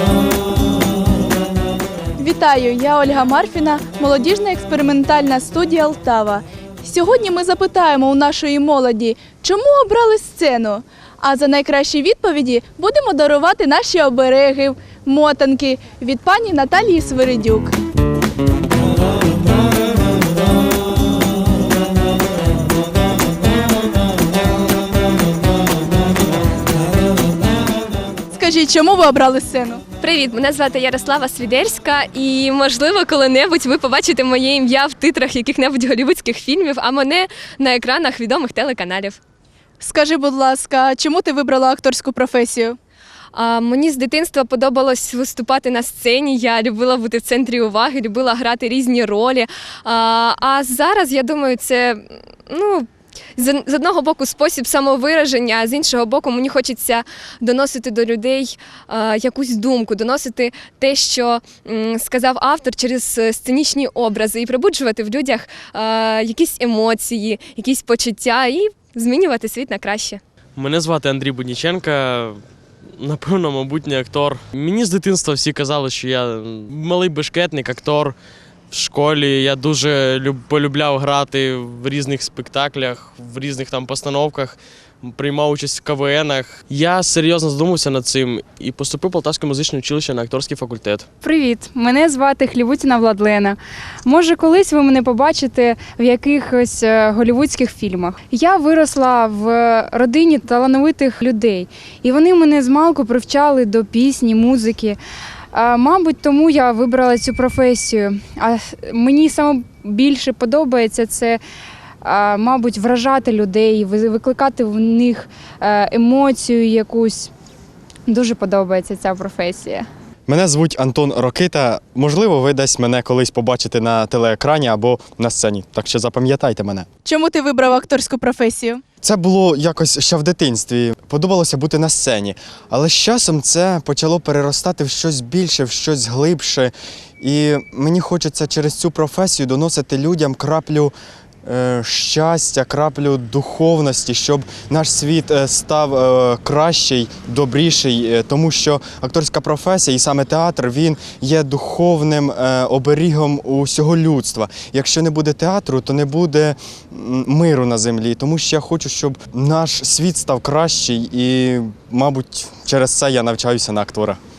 Вітаю, я Ольга Марфіна, молодіжна експериментальна студія Алтава. Сьогодні ми запитаємо у нашої молоді, чому обрали сцену. А за найкращі відповіді будемо дарувати наші обереги, мотанки від пані Наталії Свиридюк. Скажіть, чому ви обрали сцену? Привіт, мене звати Ярослава Свідерська, і можливо, коли-небудь ви побачите моє ім'я в титрах яких-небудь голівудських фільмів, а мене на екранах відомих телеканалів. Скажи, будь ласка, чому ти вибрала акторську професію? А, мені з дитинства подобалось виступати на сцені. Я любила бути в центрі уваги, любила грати різні ролі. А, а зараз я думаю, це ну. З одного боку спосіб самовираження, а з іншого боку, мені хочеться доносити до людей е, якусь думку, доносити те, що сказав автор через сценічні образи, і пробуджувати в людях е, якісь емоції, якісь почуття і змінювати світ на краще. Мене звати Андрій Будніченка. Напевно, мабуть, актор. Мені з дитинства всі казали, що я малий бешкетник, актор. В школі я дуже люб- полюбляв грати в різних спектаклях, в різних там постановках, приймав участь в КВНах. Я серйозно задумався над цим і поступив в Полтавське музичне училище на акторський факультет. Привіт, мене звати Хлівутіна Владлена. Може, колись ви мене побачите в якихось е, голівудських фільмах. Я виросла в родині талановитих людей, і вони мене з малку привчали до пісні, музики. Мабуть, тому я вибрала цю професію. А мені саме більше подобається це. Мабуть, вражати людей, викликати в них е, емоцію якусь. Дуже подобається ця професія. Мене звуть Антон Рокита. Можливо, ви десь мене колись побачите на телеекрані або на сцені. Так що запам'ятайте мене. Чому ти вибрав акторську професію? Це було якось ще в дитинстві. Подобалося бути на сцені. Але з часом це почало переростати в щось більше, в щось глибше. І мені хочеться через цю професію доносити людям краплю. Е, Щастя, краплю духовності, щоб наш світ е, став е, кращий, добріший, тому що акторська професія і саме театр він є духовним оберігом усього людства. Якщо не буде театру, то не буде миру на землі. Тому що я хочу, щоб наш світ став кращий, і, мабуть, через це я навчаюся на актора.